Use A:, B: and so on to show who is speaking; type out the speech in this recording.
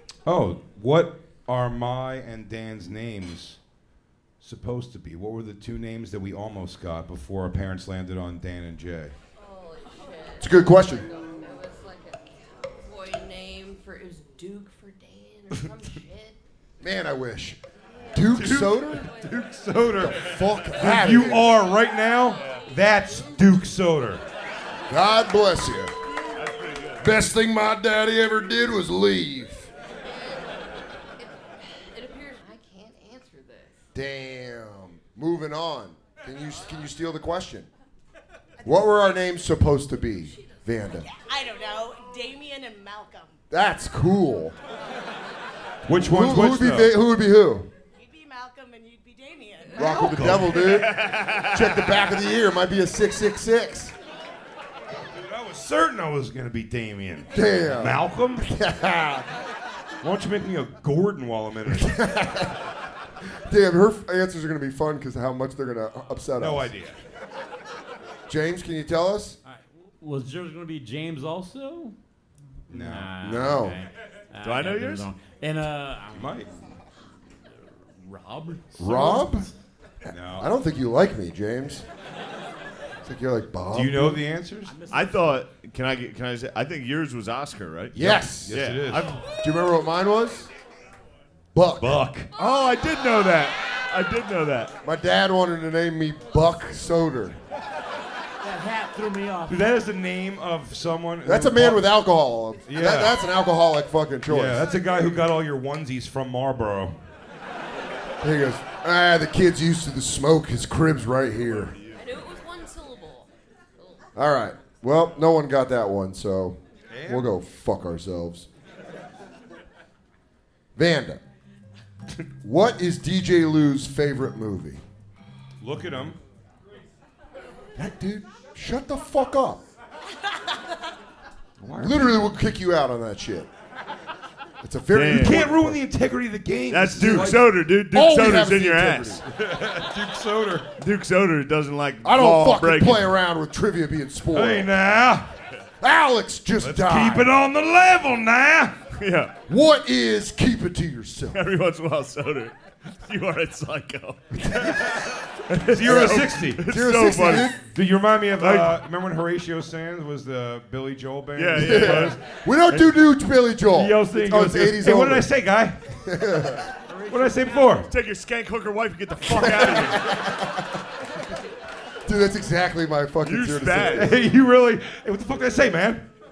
A: oh, what are my and Dan's names supposed to be? What were the two names that we almost got before our parents landed on Dan and Jay?
B: Oh,
C: It's a good question.
D: Boy name for it was Duke for Dan or some shit.
C: Man, I wish. Duke, Soder?
A: Duke Soder.
C: fuck
A: If
C: outta
A: you
C: here.
A: are right now. That's Duke Soder.
C: God bless you. Best thing my daddy ever did was leave.
D: It appears I can't answer this.
C: Damn. Moving on. Can you can you steal the question? What were our names supposed to be, Vanda?
E: I don't know. Damien and Malcolm.
C: That's cool.
A: Which one's
C: who, who
A: which,
C: Would be,
A: though?
C: va- who would be who?
E: You'd be Malcolm and you'd be Damien.
C: Rock with the devil, dude. Check the back of the ear. Might be a six six six.
A: I was certain I was going to be Damien.
C: Damn.
A: Malcolm? Why don't you make me a Gordon while I'm in it?
C: Damn, her f- answers are gonna be fun because how much they're gonna upset us.
A: No idea.
C: James, can you tell us?
F: Was yours going to be James also?
A: No.
F: Nah,
C: No.
F: okay.
C: Do I
F: got
C: know
F: them
C: yours?
F: wrong. And uh,
A: Mike.
F: Rob.
C: Rob?
A: No.
C: I don't think you like me, James. It's like you're like Bob.
A: answers?
G: I thought. Can I get? Can I say? I think yours was Oscar, right?
C: Yes.
G: Yeah. I've-
C: Do you remember what mine was? Buck.
G: Buck. Oh, I did know that. I did know that.
C: My dad wanted to name me Buck Soder.
F: That hat threw me off.
A: Dude, that is the name of someone. who-
C: That's a man with alcohol.
A: Yeah.
C: That- that's an alcoholic fucking choice.
A: Yeah, that's a guy who got all your onesies from Marlboro.
C: He goes, ah, the kid's used to the smoke. His crib's right here.
D: I knew it was one syllable.
C: All right. Well, no one got that one, so
D: Damn.
C: we'll go fuck ourselves. Vanda, what is DJ Lou's favorite movie?
A: Look at him.
C: That dude, shut the fuck up. Literally, we'll kick you out on that shit. It's a very
G: Damn. You can't
C: important-
A: ruin the integrity of the game.
G: That's Duke Soder, dude. Duke
C: All Oh, we have
G: Soder's
C: is
G: in
C: the
G: your
C: integrity.
G: ass.
A: Duke Soder.
G: Duke Soder doesn't like.
C: I don't
G: ball
C: fucking
G: breaking.
C: play around with trivia being spoiled.
G: Hey, now.
C: Alex just died.
G: keep it
A: on the level now.
G: Yeah.
C: What is keep it to yourself?
G: Every once in a while, Soder. You are a psycho.
A: Zero sixty.
G: It's Zero so 60, funny. dude.
A: Dude, you remind me of. Uh,
G: I-
A: remember when Horatio Sands was the Billy Joel band?
G: Yeah, yeah, it was.
C: We don't do new Billy Joel.
A: He yells thing, he
C: oh,
A: goes,
C: it's
A: he goes,
C: 80s
A: Hey, what did
C: only.
A: I say, guy? what did I say before?
G: Take your skank hooker wife and get the fuck out of here.
C: Dude, that's exactly my fucking
G: You
C: zero to
G: spat.
C: sixty.
A: Hey, you really? Hey, what the fuck did I say, man?